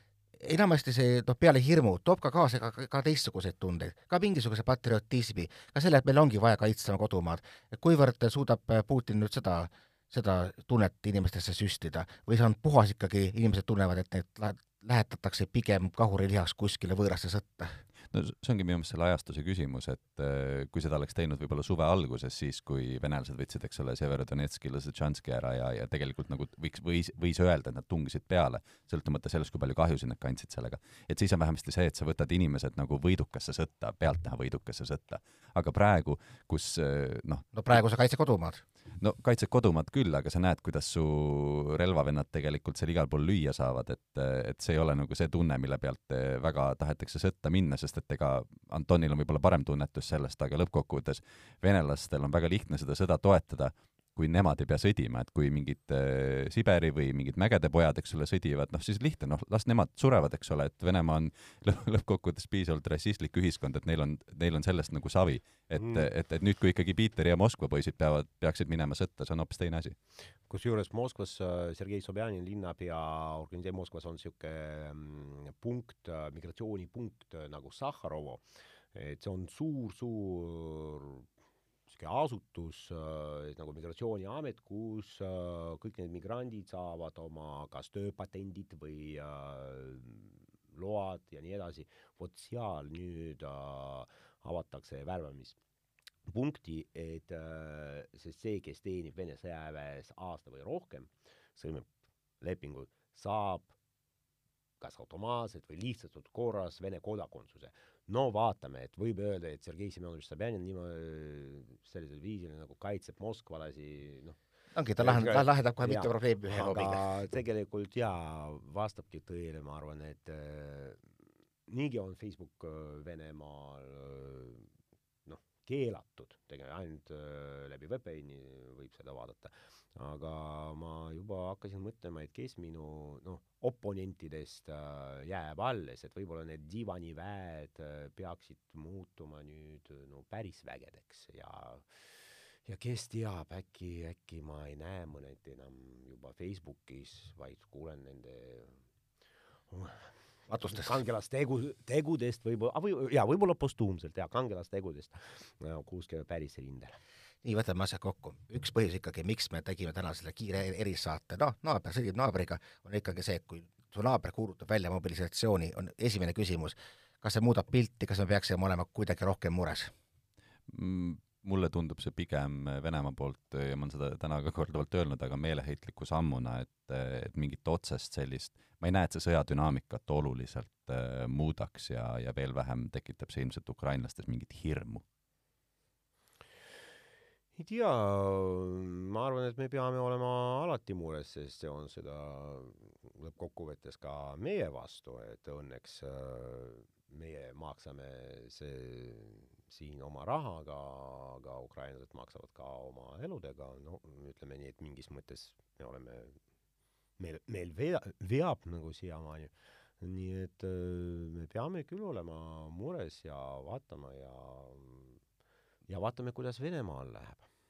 enamasti see noh, peale hirmu toob ka kaasa ka, ka teistsuguseid tundeid, ka mingisuguse patriotismi, ka selle, et meil ongi vaja kaitsta kodumaad. kuivõrd suudab Putin nüüd seda, seda tunnet inimestesse süstida või see on puhas ikkagi, inimesed tunnevad, et neid lähetatakse pigem kahurilihaks kuskile võõrasse sõtta? No see ongi minu meelest selle ajastuse küsimus, et äh, kui seda oleks teinud võib-olla suve alguses, siis kui venelased võtsid, eks ole, Severodonetski, Lõssetšanski ära ja, ja tegelikult nagu võiks, võis, võis öelda, et nad tungisid peale, sõltumata sellest, kui palju kahjusid nad kandsid sellega. et siis on vähemasti see, et sa võtad inimesed nagu võidukasse sõtta, pealtnäha võidukasse sõtta. aga praegu, kus äh, noh no praegu sa kaitsed kodumaad no kaitsed kodumaad küll, aga sa näed, kuidas su relvavennad tegelikult seal igal pool lüüa saavad, et, et see ei ole nagu see tunne, mille pealt väga tahetakse sõtta minna, sest et ega Antonil on võib-olla parem tunnetus sellest, aga lõppkokkuvõttes venelastel on väga lihtne seda sõda toetada kui nemad ei pea sõdima, et kui mingid äh, Siberi või mingid mägede pojad, eks ole, sõdivad, noh siis lihtne, noh las nemad surevad, eks ole, et Venemaa on lõppkokkuvõttes piisavalt rassistlik ühiskond, et neil on, neil on sellest nagu savi. et mm., et, et nüüd, kui ikkagi Piiteri ja Moskva poisid peavad, peaksid minema sõtta, see on hoopis teine asi. kusjuures Moskvas äh, Sergei Sobjanin, linnapea, organiseerib Moskvas on niisugune mm, punkt, äh, migratsioonipunkt äh, nagu Sahharovo, et see on suur-suur niisugune asutus äh, nagu Migratsiooniamet, kus äh, kõik need migrandid saavad oma kas tööpatendid või äh, load ja nii edasi, vot seal nüüd avatakse värbamispunkti, et äh, sest see, kes teenib Vene sõjaväes aasta või rohkem, sõlmib lepingu, saab kas automaatselt või lihtsustatud korras Vene kodakondsuse no vaatame, et võib öelda, et Sergei Semjonovitš Sobjanin niimoodi sellisel viisil nagu kaitseb moskvalasi, noh ongi, ta lahendab, ta lahendab kohe mitu probleemi ühe lobiga. tegelikult jaa, vastabki tõele, ma arvan, et äh, niigi on Facebook äh, Venemaal äh, keelatud, tegelikult ainult äh, läbi VPN-i võib seda vaadata. Aga ma juba hakkasin mõtlema, et kes minu noh, oponentidest äh, jääb alles, et võib-olla need diivaniväed äh, peaksid muutuma nüüd no päris vägedeks. Ja ja kes teab, äkki, äkki ma ei näe mõned enam juba Facebookis, vaid kuulen nende matustest. kangelastegu, tegudest võib-olla, või jaa, võib-olla postuumselt jaa, kangelastegudest kuskil päris rindel nii, võtame asjad kokku. üks põhjus ikkagi, miks me tegime täna selle kiire erissaate, noh, naaber sõdib naabriga, on ikkagi see, et kui su naaber kuulutab välja mobilisatsiooni, on esimene küsimus, kas see muudab pilti, kas me peaksime olema kuidagi rohkem mures mm,? Mulle tundub see pigem Venemaa poolt ja ma olen seda täna ka korduvalt öelnud, aga meeleheitliku sammuna, et, et mingit otsest sellist, ma ei näe, et see sõja dünaamikat oluliselt äh, muudaks ja, ja veel vähem tekitab see ilmselt ukrainlastes mingit hirmu. Ei tea, ma arvan, et me peame olema alati mures, sest see on seda lõppkokkuvõttes ka meie vastu, et õnneks äh, meie maksame see siin oma rahaga, aga ukrainlased maksavad ka oma eludega, no ütleme nii, et mingis mõttes me oleme, meil, meil vea, veab nagu siiamaani. nii et äh, me peame küll olema mures ja vaatama ja ja vaatame, kuidas Venemaal läheb.